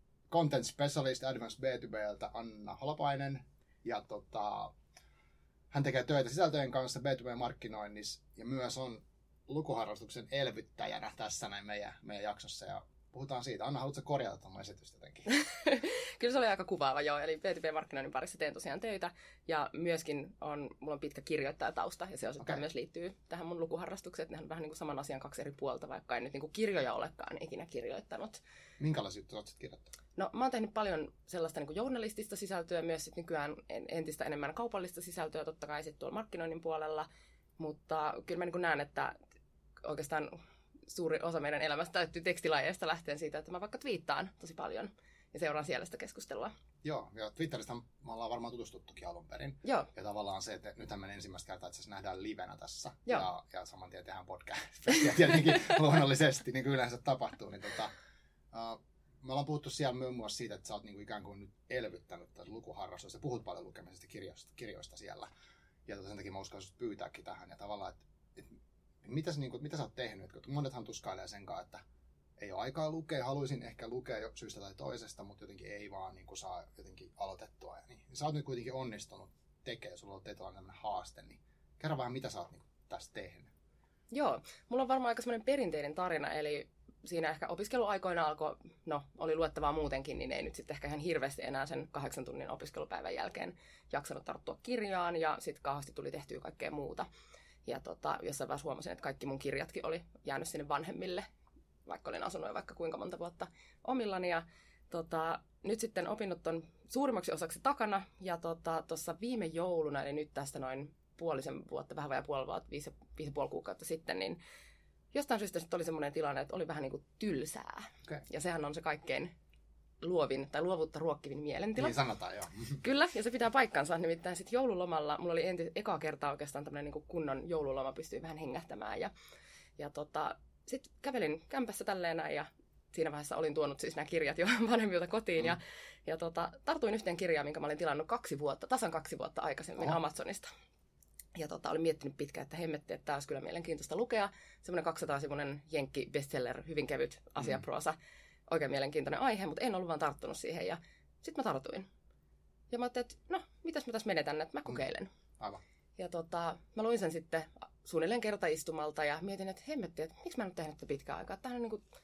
content specialist Advance B2Bltä Anna Holopainen. Ja tota, hän tekee töitä sisältöjen kanssa B2B-markkinoinnissa ja myös on lukuharrastuksen elvyttäjänä tässä näin meidän, meidän jaksossa. Ja puhutaan siitä. Anna, haluatko korjata tuon esitystä jotenkin? Kyllä se oli aika kuvaava, joo. Eli B2B-markkinoinnin parissa teen tosiaan töitä. Ja myöskin on, mulla on pitkä kirjoittajatausta, ja se osittain okay. myös liittyy tähän mun lukuharrastukseen. Nehän on vähän niin kuin saman asian kaksi eri puolta, vaikka en nyt niin kuin kirjoja olekaan ikinä kirjoittanut. Minkälaisia juttuja olet kirjoittanut? No, mä oon tehnyt paljon sellaista niin kuin journalistista sisältöä, myös sit nykyään entistä enemmän kaupallista sisältöä, totta kai sitten tuolla markkinoinnin puolella. Mutta kyllä mä niin kuin näen, että oikeastaan suuri osa meidän elämästä täyttyy tekstilajeista lähtien siitä, että mä vaikka twiittaan tosi paljon ja seuraan siellä sitä keskustelua. Joo, ja Twitteristä me ollaan varmaan tutustuttukin alun perin. Joo. Ja tavallaan se, että nyt me ensimmäistä kertaa että se nähdään livenä tässä. Joo. Ja, ja saman tien tehdään podcastia tietenkin luonnollisesti, niin kuin yleensä tapahtuu. Niin tota, uh, me ollaan puhuttu siellä muun muassa siitä, että sä oot niinku ikään kuin nyt elvyttänyt tässä lukuharrastusta. Puhut paljon lukemisesta kirjoista, kirjoista siellä. Ja tota sen takia mä uskallan pyytääkin tähän. Ja tavallaan, että, että mitäs, niin kuin, mitä sä oot tehnyt? Kun monethan tuskailee sen kanssa, että ei ole aikaa lukea, haluaisin ehkä lukea jo syystä tai toisesta, mutta jotenkin ei vaan niin kuin saa jotenkin aloitettua. Ja niin. Sä oot nyt kuitenkin onnistunut tekemään, sulla on tällainen haaste, niin kerro vähän, mitä sä oot niin tässä tehnyt. Joo, mulla on varmaan aika semmoinen perinteinen tarina, eli siinä ehkä opiskeluaikoina alkoi, no oli luettavaa muutenkin, niin ei nyt sitten ehkä ihan hirveästi enää sen kahdeksan tunnin opiskelupäivän jälkeen jaksanut tarttua kirjaan ja sitten kauheasti tuli tehtyä kaikkea muuta. Ja tota, jossain vaiheessa huomasin, että kaikki mun kirjatkin oli jäänyt sinne vanhemmille, vaikka olin asunut jo vaikka kuinka monta vuotta omillani. Ja tota, nyt sitten opinnot on suurimmaksi osaksi takana. Ja tuossa tota, viime jouluna, eli nyt tästä noin puolisen vuotta, vähän vajaa puoli vuotta, viisi, viisi puoli kuukautta sitten, niin jostain syystä sitten oli semmoinen tilanne, että oli vähän niin kuin tylsää. Okay. Ja sehän on se kaikkein luovin tai luovuutta ruokkivin mielentila. Niin sanotaan joo. Kyllä, ja se pitää paikkansa. Nimittäin sitten joululomalla, mulla oli enti, eka kertaa oikeastaan tämmöinen niin kunnon joululoma, pystyi vähän hengähtämään. Ja, ja tota, sitten kävelin kämpässä tälleen näin ja siinä vaiheessa olin tuonut siis nämä kirjat jo vanhemmilta kotiin. Mm. Ja, ja tota, tartuin yhteen kirjaan, minkä mä olin tilannut kaksi vuotta, tasan kaksi vuotta aikaisemmin oh. Amazonista. Ja tota, olin miettinyt pitkään, että hemmetti, että tämä olisi kyllä mielenkiintoista lukea. Semmoinen 200-sivuinen jenkki bestseller, hyvin kevyt asiaproosa. Mm oikein mielenkiintoinen aihe, mutta en ollut vaan tarttunut siihen. Ja sitten mä tartuin. Ja mä ajattelin, että no, mitäs mä tässä menetän, että mä mm. kokeilen. Aivan. Ja tota, mä luin sen sitten suunnilleen kertaistumalta ja mietin, että hemmetti, että miksi mä en ole tehnyt tätä pitkään aikaa. Tämähän on niin kuin,